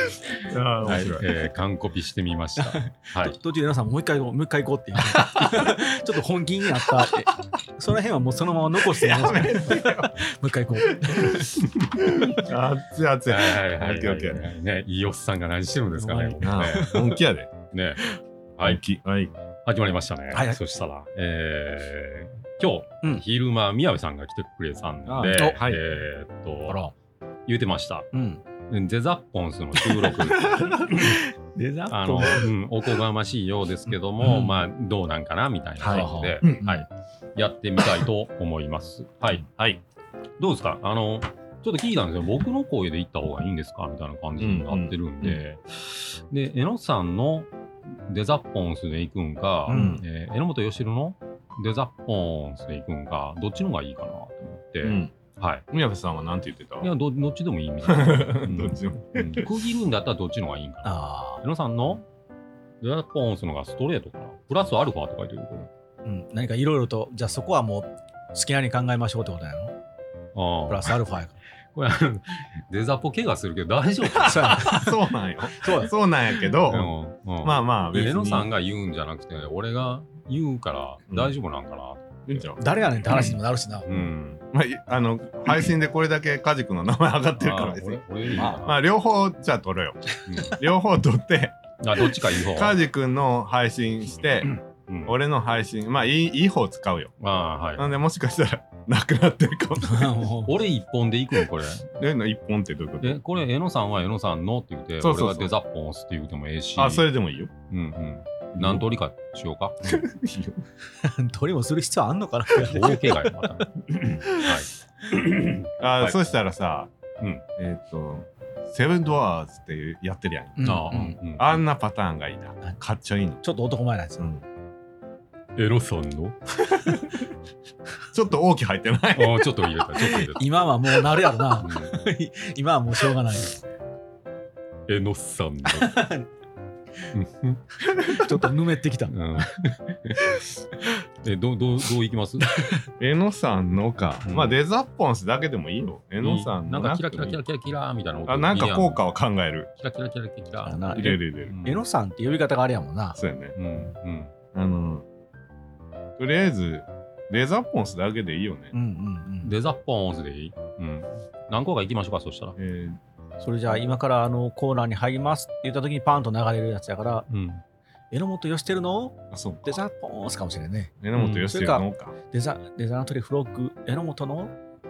あー、は面い白い。、えー、完コピしてみました。はい。途中で皆さんもう一回行こう、もう一回行こうって言ってちょっと本気になったって。その辺はもうそのまま 残してやもめてよ。う一回行こう。あっつ、あっつ。はいはいはオッいケーオッケー。はい。ね、いいおっさんが何してるんですかね。うなねあ本気やで。ね。 はい。気。はい。始まりましたね。はいはいそしたら、えー、今日、うん昼間、宮部さんが来てくれたんで、あえおはいーっあと、ら、言うてました。うん。デザッポンスの収録デザあの、うん、おこがましいようですけども、うんまあどうなんかなみたいな感じで、はいはいやってみたいと思います。はい、はい、どうですかあのちょっと聞いたんですよ僕の声で行った方がいいんですかみたいな感じになってるんで、でえのさんのデザッポンスで行くんか、うんえー榎本義郎のデザッポンスで行くんかどっちの方がいいかなと思って、うん。はい宮部さんはなんて言ってたいやどどっちでもいいみたいな、うんどっちも。 うん区切るんだったらどっちの方がいいんかなあ矢野さんのドラポーンスのがストレートかなプラスアルファと書いてるこれ。ーうん、何かいろいろと、じゃあそこはもう好きなように考えましょうってことやのあプラスアルファやかこれあの デザポ怪我するけど大丈夫ら。そうそやうなんよ。そうやそうなんやけ ど、ままあまああ、別レノに。さんが言うんじゃなくて、俺が言うから大丈夫なんかな。いいんちゃう誰やねんって話にもなるしな。うん。まあい、あの、配信でこれだけカジ君の名前上がってるからあです俺ね。俺でいいかな。まあ、両方、じゃあ 撮ろうよ。両方撮って、うんあどっちか言う方。カジ君の配信して、うん俺の配信、まあ、いい、いい方使うよ。ああなはい。んで、もしかしたら、なくなってるかも。もう俺一本で行くんこれ。例の一本ってどういうこえ、これ、えのさんはえのさんのって言って、そうそうそう俺がデザポンスって言うてもええし。とあ、それでもいいよ。うんうん。何通りかしようか。いいよどれもする必要あんのかな。大怪我よ、 また。はい。あ、はいそしたらさ、うんえっ、と、セブンドアーズっていうやってるやん。うんああ、うんうんあんなパターンがいいな。かっちょいいの。ちょっと男前なんですよ。うんエロさんのちょっと大きい入って ない。ああ、ちょっと入れた、ちょっと入れた。今はもうなるやろな。今はもうしょうがない。えのさんの。ちょっとぬめってきた。うん えどうどうどういきますえのさんのか、うんまあデザッポンスだけでもいいよえのさんなのんかキラキラキラキラキラみたいな音あなんか効い果は考えるいやんキラキラキラキラキあラな入れる入れるエロさんって呼び方があれやもんな。そうやねうんうんあのとりあえずデザッポンスだけでいいよねうんうんうん。で、デザッポーンズでいいうん何個か行きましょうかそしたらえーそれじゃあ今からあのコーナーに入りますって言った時にパンと流れるやつやから、うん榎本よしてるのあそうかデザポーンスかもしれんね。榎本義弘のかデザ、デザートリフロッグ、榎本の、